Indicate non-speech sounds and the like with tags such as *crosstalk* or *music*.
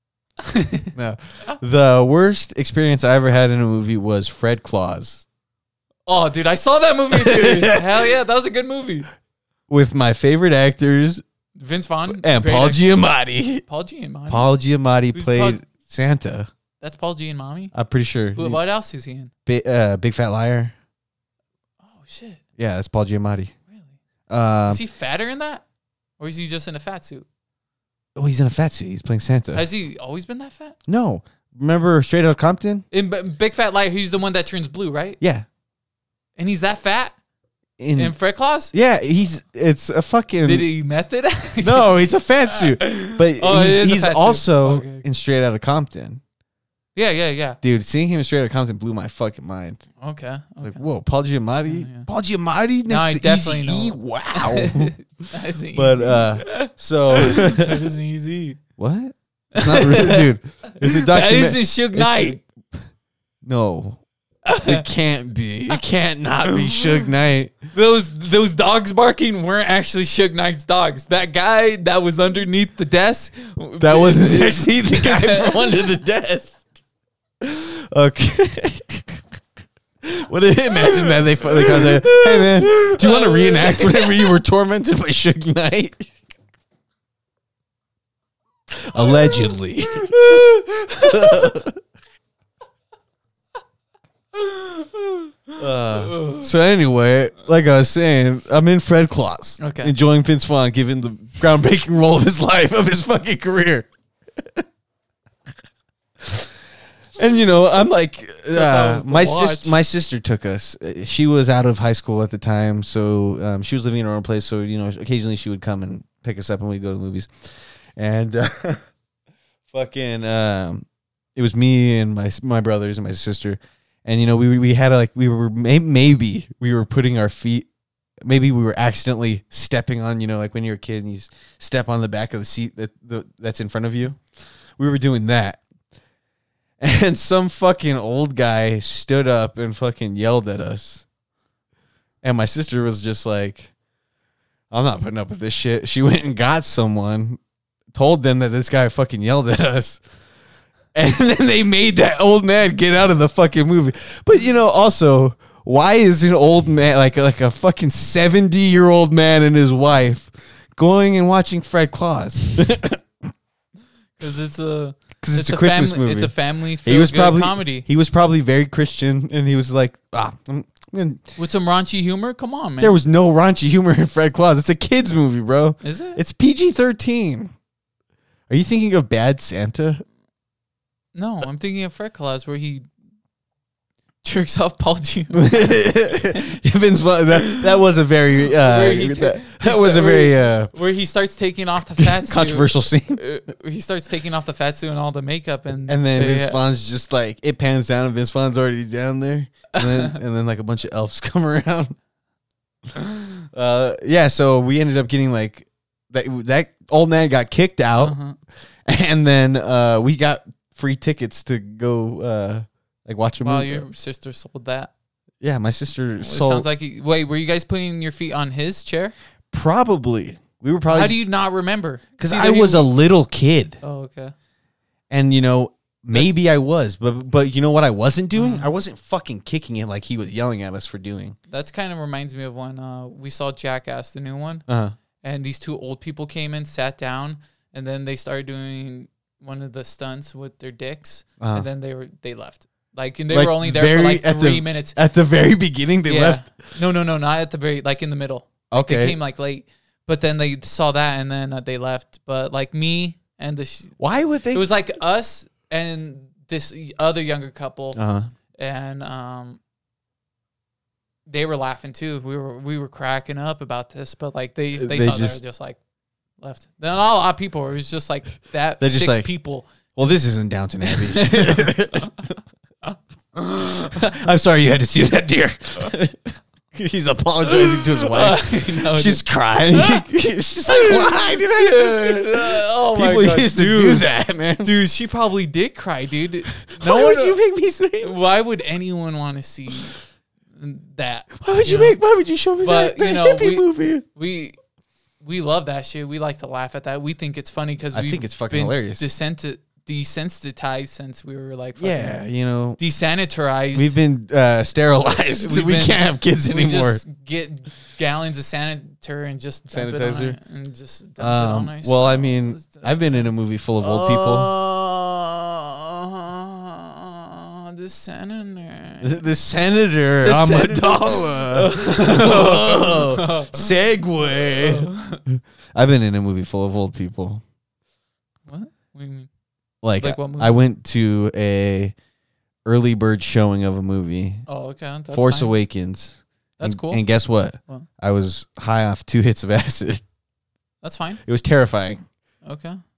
no, the worst experience I ever had in a movie was Fred Claus Oh, dude, I saw that movie. *laughs* in theaters. Hell yeah, that was a good movie. with my favorite actors Vince Vaughn and great Paul actor. Giamatti. Paul Giamatti. Paul Giamatti Who's played Paul- Santa. That's Paul Giamatti. I'm pretty sure. Who, what else is he in? Bi- uh, Big Fat Liar. Oh shit! Yeah, that's Paul Giamatti. Really? Um, Is he fatter in that, or is he just in a fat suit? oh, he's in a fat suit. He's playing Santa. Has he always been that fat? no, remember Straight Outta Compton? In B- Big Fat Liar, he's the one that turns blue, right? Yeah. And he's that fat In, in Fred Claus. Mm. yeah, he's it's a fucking Did he method? *laughs* act? *laughs* no, it's a fat *laughs* suit. But Oh, it he's, is a he's fat suit. also Okay, okay. in Straight Outta Compton. yeah, yeah, yeah. Dude, seeing him in Straight Outta Compton blew my fucking mind. Okay. okay. Like, whoa, Paul Giamatti? Yeah, yeah. Paul Giamatti next I to definitely Eazy-E? know. *laughs* Wow. *laughs* That's easy. but uh so *laughs* *laughs* that is easy. what? It's not real, dude. It's a documentary. *laughs* That isn't Suge Knight. *laughs* No. it can't *laughs* be. It can't not be Suge Knight. Those those dogs barking weren't actually Suge Knight's dogs. That guy that was underneath the desk. *laughs* That wasn't actually the guy from under the desk. Okay. What did imagine that they finally got there? Hey Oh, man, do you want to reenact whenever you were tormented by Suge Knight? Allegedly. Uh, so anyway, like I was saying, I'm in Fred Claus, Okay. enjoying Vince Vaughn, given the groundbreaking role of his life, of his fucking career. and you know, I'm like, uh, was the my watch. sister, my sister took us. Uh, She was out of high school at the time, so um, she was living in her own place. So you know, occasionally she would come and pick us up, and we'd go to the movies. And *laughs* uh, fucking, um, it was me and my my brothers and my sister, and you know, we we had like we were may- maybe we were putting our feet. Maybe we were accidentally stepping on, you know, like when you're a kid and you s- step on the back of the seat that the, that's in front of you. We were doing that, and some fucking old guy stood up and fucking yelled at us. And my sister was just like, I'm not putting up with this shit. She *laughs* went and got someone, told them that this guy fucking yelled at us. *laughs* And then they made that old man get out of the fucking movie. But you know, also, why is an old man like like a fucking 70 year old man and his wife going and watching Fred Claus? Because because it's a it's, a, Christmas family, movie. It's a family. He was probably comedy He was probably very Christian, and he was like, ah, I'm- I'm- with some raunchy humor. Come on, man. there was no raunchy humor in Fred Claus. It's a kids movie, bro. Is it? It's PG thirteen. Are you thinking of Bad Santa? *laughs* No, I'm thinking of Fred Claus where he jerks off *laughs* Paul Giamatti. Vince Vaughn- that, that was a very uh, Where he that, took- that was a very uh, where he starts taking off the fat suit. controversial scene. Uh, he starts taking off the fat suit and all the makeup, and And then they- uh, Vince Vaughn's just like it pans down, and Vince Vaughn's already down there, and *laughs* then and then like a bunch of elves *laughs* come around. Uh, yeah. So we ended up getting like that. That old man got kicked out, *laughs* Uh-huh. and then uh, we got free tickets to go uh, Like watch a Wow, movie. your sister sold that. yeah, my sister Well, sold. it sounds like you, wait, were you guys putting your feet on his chair? probably we were probably How do you not remember? because See, I there you- was a little kid, Oh, okay. and you know maybe I was, but but you know what I wasn't doing? Uh-huh. I wasn't fucking kicking it like he was yelling at us for doing. That's kind of reminds me of when uh, we saw Jackass, the new one, Uh huh. and these two old people came in, sat down, and then they started doing one of the stunts with their dicks, Uh-huh. and then they were they left. Like, and they Like, were only there very- for like at the- three minutes. At the very beginning, they yeah. left. No, no, no, not at the very like in the middle. Like, Okay. They came like late, but then they saw that and then uh, they left. But like me and the sh- Why would they? it was like us and this other younger couple uh huh. and um they were laughing too we were we were cracking up about this but like they they, Uh, They saw just- they were just like left then a lot of people it was just like that They're six just like- *laughs* people Well, this isn't Downton *laughs* Abbey. I'm sorry you had to see that deer. *laughs* He's apologizing to his wife. *laughs* You know, She's *laughs* crying. She's like, why did I just- do Dude, this? uh, oh my People god used to do that, man. dude she probably did cry *laughs* dude why no would one you make me say? why would anyone want to *sighs* see that Why would you, know? make? Why would you show me But, that, that you know, hippie we- movie? we we love that shit. We like to laugh at that. We think it's funny because I think it's fucking hilarious. Desensitized, desensitized since we were like fucking Yeah, you know, desanitarized. we've been uh, sterilized. We've we been- can't have kids we anymore. just get gallons of sanitizer and just dump it on Sanitizer? it and just dump Um, it on well, I mean, I've been in a movie full of old people. *laughs* Oh, *laughs* the senator. The senator The Amidala. *laughs* Whoa. Segway. *laughs* I've been in a movie full of old people. what? What do you mean? Like, Like what movie? I went to a early bird showing of a movie, Oh, okay. That's Force fine. Awakens. That's And- cool. And guess what? What? I was high off two hits of acid. *laughs* That's fine. It was terrifying Okay.